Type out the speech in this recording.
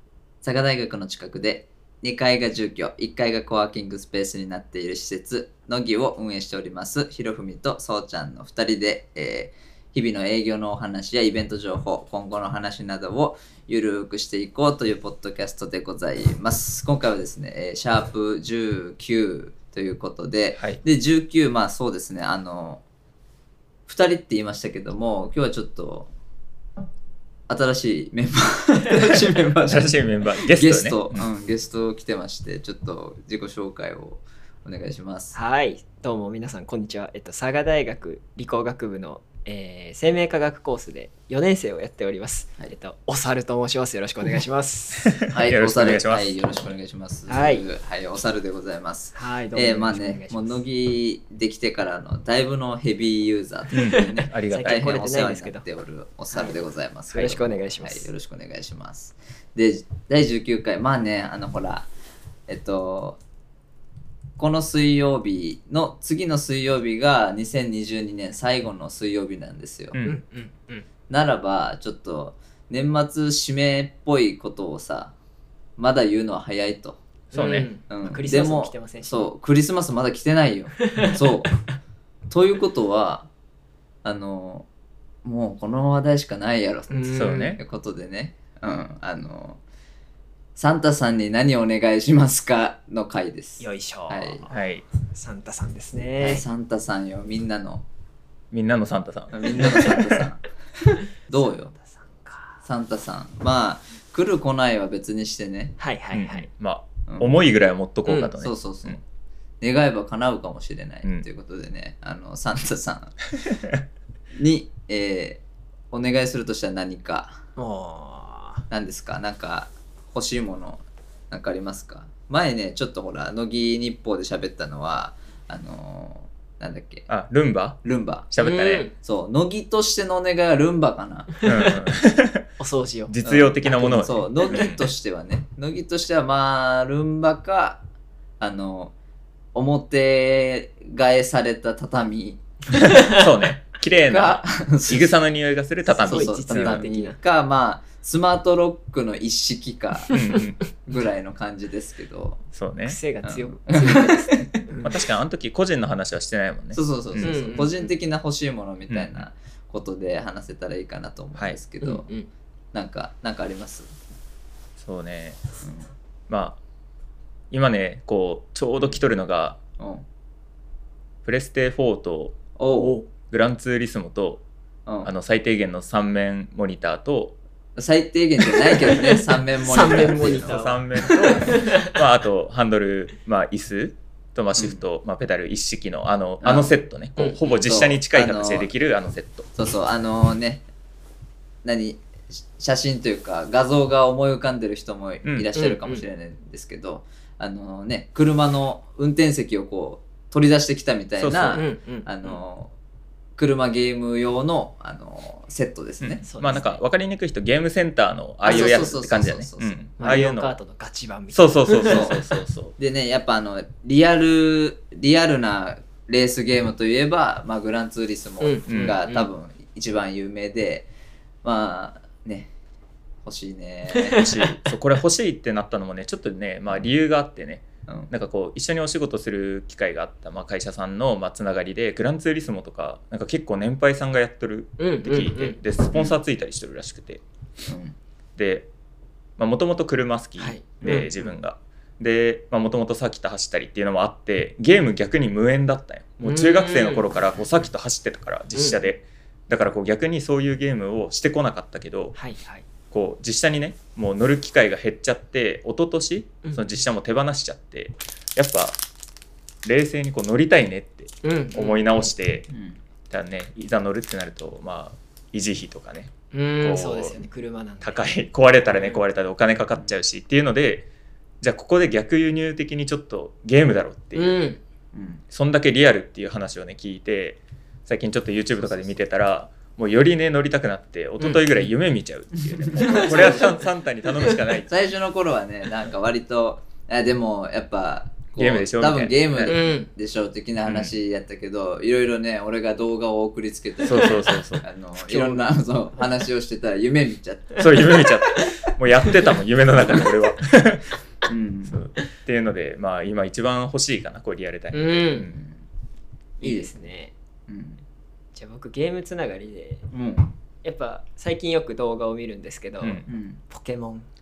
佐賀大学の近くで2階が住居1階がコワーキングスペースになっている施設のぎを運営しておりますひろふみとそうちゃんの2人で、えー日々の営業のお話やイベント情報今後の話などをゆるーくしていこうというポッドキャストでございます今回はですね、えーシャープ19ということで、はいで19まあそうですねあの2人って言いましたけども今日はちょっと新しいメンバー新しいメンバーじゃない 新しいメンバー、ゲスト、ゲね。スト、うんうん、ゲスト来てまして、ちょっと自己紹介をお願いします。はい、どうも皆さん、こんにちは。えっと、佐賀大学理工学部の、えー生命科学コースで4年生をやっております。はいえっと、お猿と申します。よろしくお願い します。はい、よろしくお願いしまお猿はすい、よろしくお願いします。はいはい、お猿でございます。はい、どうもえよー、まあろしくお願いしねま、す。もう乃木できてからのだいぶのヘビーユーザーということでね、ありがた大い。変お世話になっておるお猿でございます。よろしくお願いします。はい、よろしくお願いします。で、第19回、まあね、あの、ほら、えっと、この水曜日の次の水曜日が2022年最後の水曜日なんですよ。ううんんうんうん。ならば、ちょっと年末締めっぽいことをさ、まだ言うのは早いと。そうねん。うん、クリスマスもで来てませんしそう、クリスマスまだ来て ないよ。そう。ということは、あの、もうこの話題しかないやろ。んそうねということでね、うん、あの、サンタさんに何お願いしますかの回です。よいしょ、はいはい。サンタさんですはいね。サンタさんよ、みんなの、みんなのサンタさん。みんなのサンタさん。 どうよ、サンタさんか。サンタさん。まあ、来る来ないは別にしてね。はいはいはい。うんまあ、うん重いぐらいは持っとこうかとね。そうそうそう。うん願えば叶うかもしれない、うんということでね、あの、サンタさんに、えーお願いするとしたら何か、も何ですかなんか、欲しいもの、なんかありますか前ね、ちょっとほら、乃木日報で喋ったのは、あのーなんだっけ、あ、ルンバルンバ。喋ったね。そう、乃木としてのお願いはルンバかな。うんう、お掃除を。実用的なものをね。そう、乃木としてはね、 乃木としてはまあ、ルンバか、あの、表替えされた畳そうね。綺麗がな、、いぐさの匂いがする畳。そうそう、すごい実用畳。畳か、まあ、スマートロックの一式かうんうんぐらいの感じですけど、そうね。癖が強く。まあ、確かにあの時個人の話はしてないもんねそ。うそうそうそう、うん個人的な欲しいものみたいなことで話せたらいいかなと思うんです けど、うんうんなんか、なんかあります、そうね。まあ、今ね、こう、ちょうど来とるのが、うん、うんプレステ4とおう、グランツーリスモと、うんあの、最低限の3面モニターと、最低限じゃないけどね、3面モニターっていうの三面モニターそう三面と、まあ、あとハンドル、まあ、椅子と、まあ、シフト、まあ、ペダル一式のあのうんあのセットね、こううんほぼ実写に近い形そうあでのできるあのセットそうそう、あのね、何、し写真というか画像が思い浮かんでる人もいうんらっしゃるかもしれないんですけど、あのね、車の運転席をこう取り出してきたみたいな、そううんうんあの、車ゲーム用の、あのセットですね。そうですねまあなんか分かりにくい人ゲームセンターのああいうやつって感じだねそうそうそうそううんあマあいリうオカーのトのガチ版みたいそうな。そうそうそうそうそうそうでね、やっぱあの、リアル、リアルなレースゲームといえば、まあ、グランツーリスモうんうんがうん多分一番有名で、まあ、ね、欲しい ね。欲しいそうこれ欲しいってなったのもねちょっとね、まあ、理由があってねうんなんかこう一緒にお仕事する機会があった、まあ、会社さんのまあつながりでグランツーリスモとかなんか結構年配さんがやっとるうんうんうんって聞いて、でスポンサーついたりしてるらしくて、うんでもともと車好きで、はいうん自分が。でもともとサーキット走ったりっていうのもあってゲーム逆に無縁だったよもう中学生の頃からこうサーキット走ってたから実写で、だからこう逆にそういうゲームをしてこなかったけどはいはい。こう実写にねもう乗る機会が減っちゃって一昨年うんその実写も手放しちゃってやっぱ冷静にこう乗りたいねってうん思い直して、うんただねいざ乗るってなるとまあ維持費とかねうこんうそうですよね車なんで高い 壊れたらね壊れたでお金かかっちゃうしっていうのでじゃあここで逆輸入的にちょっとゲームだろうっていう、うんうんそんだけリアルっていう話をね聞いて最近ちょっと YouTube とかで見てたらもうよりね乗りたくなって一昨日ぐらい夢見ちゃうっていうね、もうこれはサンサンタに頼むしかない最初の頃はねなんか割とあでもやっぱこうゲームでしょ多分みたゲーいなムうん。でしょう的な話やったけど、いろいろね俺が動画を送りつけたりそうそうそうそう あのいろんなそう話をしてたら夢見ちゃって、そう夢見ちゃったもうやってたもん夢の中で俺はうんそうっていうのでまあ今一番欲しいかなこうリアルタイう。ム、うんんいいですね。うんじゃあ僕ゲームつながりで、うんやっぱ最近よく動画を見るんですけど、うんうんポケモン。